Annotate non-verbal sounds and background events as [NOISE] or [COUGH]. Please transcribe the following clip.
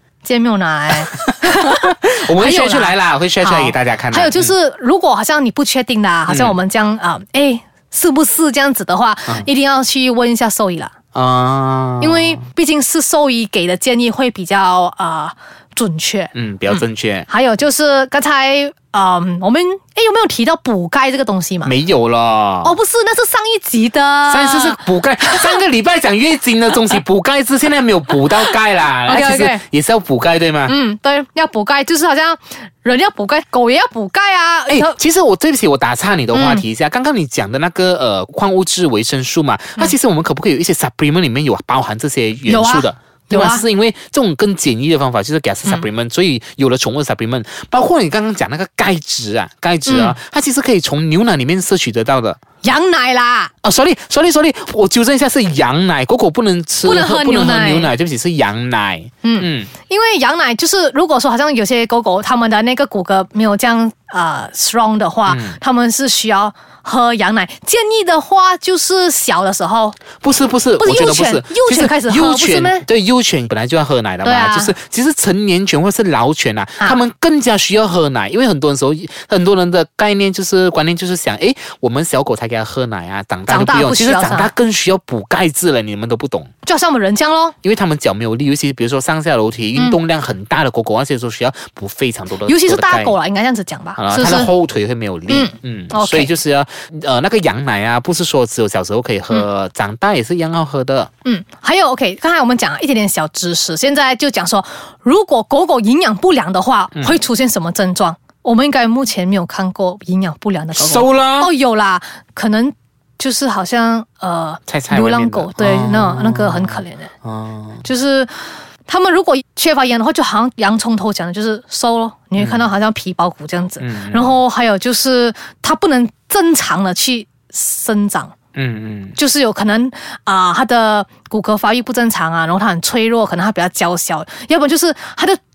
煎牛奶。我们会还有晒出来啦，啦会晒出来给大家看的。嗯还有就是，如果好像你不确定的啊，好像我们这样啊，哎、是不是这样子的话，一定要去问一下兽医了，嗯啊，因为毕竟是兽医给的建议会比较啊、呃准确。嗯比较正确，还有就是刚才嗯、我们哎有没有提到补钙这个东西嘛？没有了。嗯哦，呃不是，那是上一集的。上一次是补 [LAUGHS] 钙，上个礼拜讲月经的东西补钙是现在没有补到钙 [LAUGHS] 啦。 OK，那其实 OK 也是要补钙对吗？嗯，对，要补钙，就是好像人要补钙，狗也要补钙啊。哎然后，嗯其实我对不起，我打岔你的话题一下。刚刚你讲的那个呃矿物质维生素嘛，嗯那其实我们可不可以有一些 supplement 里面有包含这些元素的？对有啊吧？有啊嗯是因为这种更简易的方法就是给它吃 supplement，、所以有了宠物的 supplement，包括你刚刚讲那个钙质啊，钙质啊，嗯它其实可以从牛奶里面摄取得到的。羊奶啦，哦，sorry，sorry，sorry，我纠正一下，是羊奶，狗狗不能吃，不能喝不能牛喝奶牛奶，对不起，是羊奶。嗯嗯，因为羊奶就是，如果说好像有些狗狗它们的那个骨骼没有这样呃 strong 的话，嗯它们是需要喝羊奶。建议的话就是小的时候，不是不是，不是我觉得幼不犬是，幼其实犬开始喝幼不是咩犬对幼犬本来就要喝奶的嘛，对啊就是其实成年犬或是老犬啊，啊它们更加需要喝奶，因为很多人时候很多人的概念就是观念就是想，诶，我们小狗才给它喝奶啊，长大就长大不用，不其需实要长大是吧更需要补钙质了，你们都不懂。就好像我们人这样咯。因为它们脚没有力，尤其比如说上下楼梯、运动量很大的狗狗，那些时候需要补非常多的，尤其多是的大钙狗啦，应该这样子讲吧好，了，是不它是的？后腿会没有力，嗯， OK 所以就是要呃那个羊奶啊，不是说只有小时候可以喝，长大也是一样要喝的。嗯，还有 OK，刚才我们讲了一点点小知识，现在就讲说，如果狗狗营养不良的话，会出现什么症嗯状？我们应该目前没有看过营养不良的狗狗。啦哦，有啦，可能就是好像呃菜菜流外面的浪狗，对，哦那那个很可怜的。哦，就是他们如果缺乏盐的话，就好像洋葱头讲的，就是瘦咯，嗯你会看到好像皮包骨这样子。然后还有就是它不能正常的去生长，嗯嗯，就是有可能啊、它的骨骼发育不正常啊，然后它很脆弱，可能它比较娇小，要不然就是它的